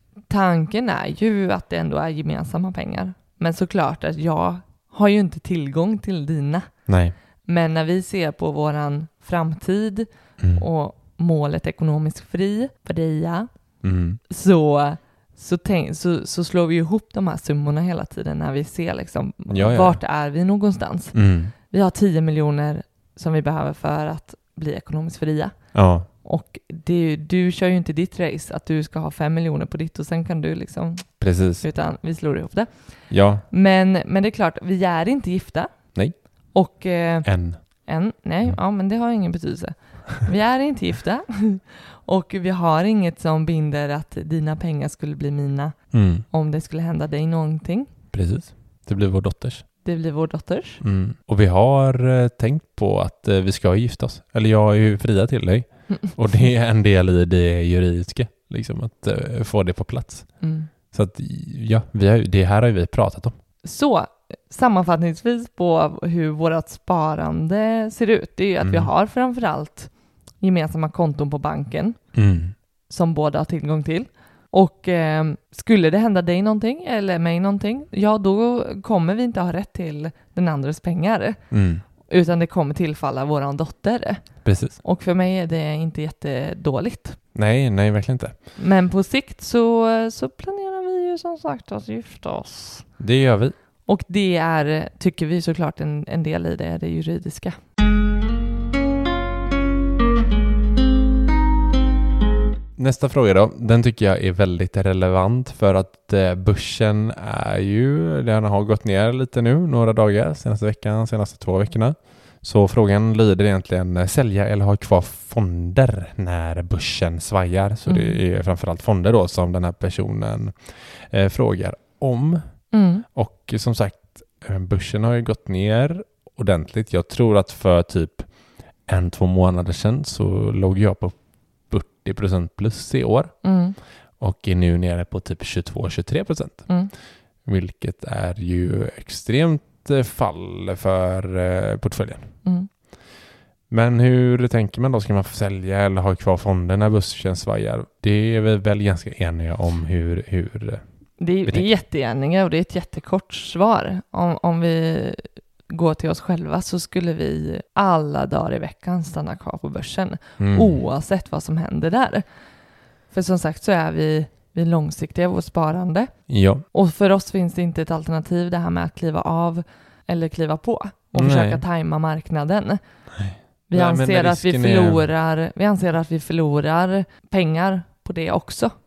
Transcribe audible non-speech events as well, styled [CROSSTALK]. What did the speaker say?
Tanken är ju att det ändå är gemensamma pengar. Men såklart att jag har ju inte tillgång till dina. nej. Men när vi ser på våran framtid Mm, och målet ekonomisk fri för Deja mm, så, så, tänk, så, så slår vi ihop de här summorna hela tiden när vi ser liksom Ja, ja, ja. vart är vi någonstans. mm. Vi har 10 miljoner som vi behöver för att bli ekonomiskt fria. Ja, Och det, är ju- du kör ju inte ditt race att du ska ha 5 miljoner på ditt och sen kan du liksom, precis. utan vi slår ihop det. Ja, Men, men det är klart, vi är inte gifta. Nej. Och eh, en. än, nej, ja men det har ingen betydelse. Vi är inte gifta. [LAUGHS] Och vi har inget som binder att dina pengar skulle bli mina Mm, om det skulle hända dig någonting. precis. Det blir vår dotters. Det blir vår dotters. Mm. Och vi har eh, tänkt på att eh, vi ska ju gifta oss. Eller jag är ju fria till dig. Och det är en del i det juridiska, liksom att eh, få det på plats. Mm. Så att ja, vi har, ju- det här har ju vi pratat om. Så sammanfattningsvis på hur vårt sparande ser ut, det är ju att vi Mm. har framförallt gemensamma konton på banken Mm. som båda har tillgång till. Och eh, skulle det hända dig någonting eller mig någonting, ja då kommer vi inte ha rätt till den andres pengar, Mm. utan det kommer tillfalla våran dotter. Precis. Och för mig är det inte jättedåligt. Nej, nej, verkligen inte. Men på sikt så, så planerar vi ju som sagt att gifta oss. Det gör vi. Och det är, tycker vi såklart, en, en del i det, det juridiska. Nästa fråga då, den tycker jag är väldigt relevant för att eh, börsen är ju, den har gått ner lite nu några dagar, senaste veckan, senaste två veckorna. Så frågan lyder egentligen eh, sälja eller ha kvar fonder när börsen svajar. Så det Mm. är framförallt fonder då som den här personen eh, frågar om. Mm. Och som sagt, eh, börsen har ju gått ner ordentligt. Jag tror att för typ en, två månader sedan så låg jag på 40% plus i år Mm. och är nu nere på typ 22-23%. Mm. Vilket är ju extremt eh, fall för eh, portföljen. Mm. Men hur tänker man då? Ska man sälja eller ha kvar fonden när börsen svajar? Det är vi väl ganska eniga om hur... hur eh, Det är, det är tänker- jättegärningar och det är ett jättekort svar. Om, om vi går till oss själva så skulle vi alla dagar i veckan stanna kvar på börsen mm. Oh. oavsett vad som händer där. För som sagt så är vi, vi är långsiktiga i vårt sparande Ja. och för oss finns det inte ett alternativ det här med att kliva av eller kliva på och Nej. försöka tajma marknaden. Vi Nej, men anser, att vi, risken är- förlorar, vi anser att vi förlorar pengar på det också.